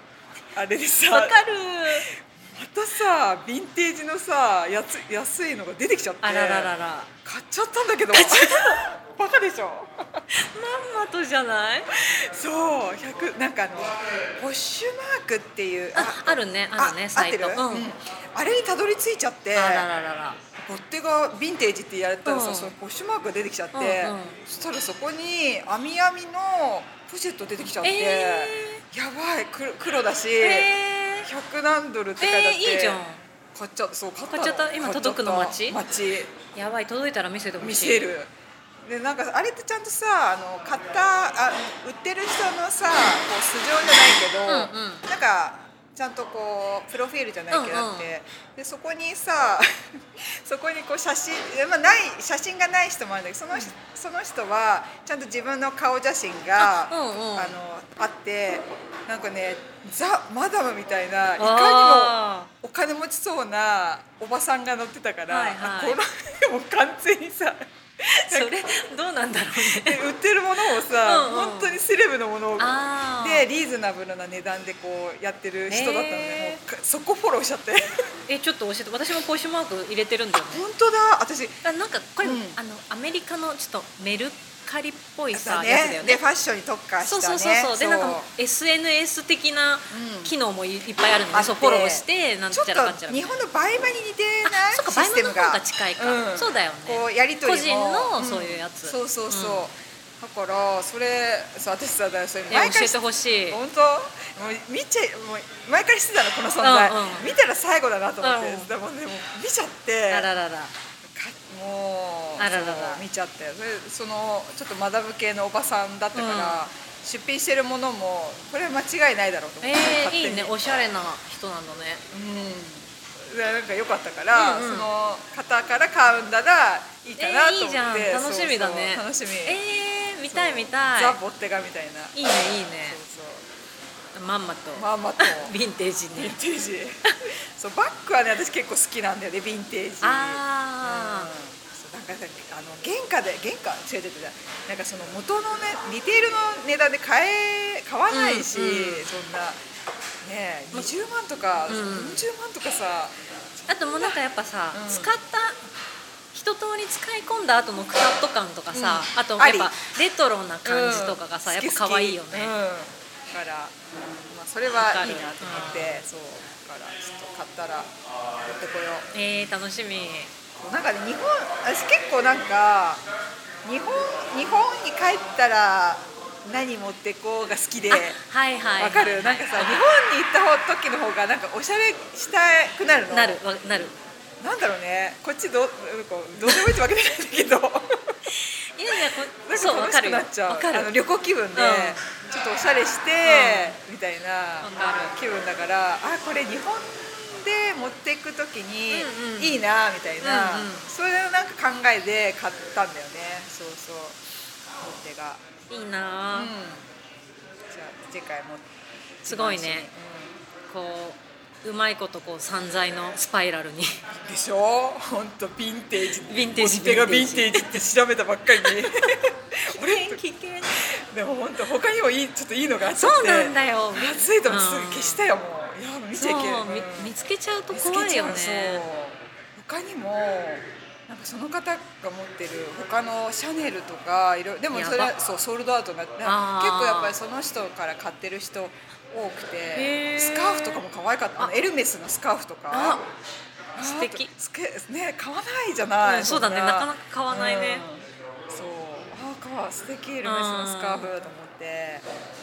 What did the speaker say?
あれでさ わかるまたさヴィンテージのさやつ安いのが出てきちゃってあららららま買っちゃったんだけど バカでしょんまとじゃないそう100なんかあの「ポッシュマーク」っていうああるねあるね合サってイる、ト、うん、あうんあれにたどり着いちゃってららららボッテがヴィンテージってやったらさ、うんそのポッシュマークが出てきちゃって、うんうんそしたらそこに網みのポシェット出てきちゃって、えやばい黒黒だし、えー、え100何ドルって書いてあって、ー、いいじゃん買っちゃったそう買ったの買っちゃった今買っちゃ届くの待ち待ちやばい届いたら見せてほしい見せるでなんかあれってちゃんとさあの買ったあ売ってる人のさこう素性じゃないけどうんうなんかちゃんとこうプロフィールじゃないけどあって、うんでそこにさ そこにこう写真、まあ、ない写真がない人もあるんだけどその,、その人はちゃんと自分の顔写真があうんうんあのあってなんかねザ・マダムみたいないかにもあお金持ちそうなおばさんが乗ってたから、はいはいこのもう完全に さーそれどうなんだろう でね売ってるものをさうんうん本当にセレブのものをあでリーズナブルな値段でこうやってる人だったのでへもうかそこフォローしちゃってでえちょっと教えて私もポッシュマーク入れてるんだよね本当だ 私あなんかこれ、うんあのアメリカのちょっとメルカリっぽいさ、だやつだねよでねファッションに特化したそうねそうそうそうでなんかもう SNS 的な機能もいいっぱいあるので、そうフォローしてなんちちょっゃらかっちゃとら日みたいな本の倍馬に似てなあいそっかシバイスマテンムのが方が近いか、んそうだよねこうやりとりも個人のんそういうやつそうそうそう、うんだからそれさ私さだからそれえ毎教回えてほしい本当もう見ちゃもう毎回してたのこの存在、うんうん見たら最後だなと思って、うんでもでも見ちゃってあらららかもうあらららそう見ちゃってそれそのちょっとマダム系のおばさんだったから、うん出品してるものもこれは間違いないだろうと思って、勝えー、手いにいねおしゃれな人なんだねうん、でなんか良かったから、うんうんその方から買うんだらいいかなと思って、えーいいじゃん楽しみだねそうそう楽しみ、えー、見たい見たいザ・ボッテガみたいないいねいいねそうまんまとそうまあまあ とヴィンテージヴィンねテージそうバッグはね私結構好きなんだよねヴィンテージあーうんそうなんかさあの原価で原価違う違う違うなんかその元のねリテールの値段で買え買わないし、うんうんそんなねえ20万とか、うん40万とかさあともうなんかやっぱさ、うん使った一通り使い込んだ後のクラッと感とかさ、うんあとあやっりぱレトロな感じとかがさ、うんやっぱ可愛いよ好ね、き好きうんだから、まあ、それはいいなと思って、そうだからちょっと買ったら持ってこようえー、楽しみなんかね日本私結構なんか日本日本に帰ったら何持ってこうが好きであわはいはいかるなんかさ日本に行った時の方がなんかおしゃれしたくなるのなるわなるなんだろうねこっちどうこうどうでもいいってわけじゃないんだけどいやいやこなんそうかわ楽かしくるよなっちゃうわかるあの旅行気分で、うんちょっとおしゃれして、みたいなわかる気分だからあこれ日本で持っていく時にうんうんいいなみたいな、うんうんそれをなんか考えで買ったんだよねそうそう持っ手が、いいうんなあ、、じゃあ次回もすごいね、こううまいことこう散財のスパイラルにうんでしょ本当ヴィンテージヴィンテージ持っ手がヴヴィィンンテテージって調べたばっかりに あれ危険でも本当他にもいいちょっといいのがあっちゃってそうなんだ よまずいと思ってすぐうん消したよもういや見ちゃいけないそうみ見つけちゃうと怖いよ見つけちゃうねそう他にもなんかその方が持ってる他のシャネルとかいろいろでもそれやはそうソールドアウトになって結あー構やっぱりその人から買ってる人多くへてースカーフとかも可愛かったあのエルメスのスカーフとあかあー素敵すけね買わないじゃない、うんそうだねんなかなか買わないねうんそうあーかわ素敵エルメスのスカーフと思って、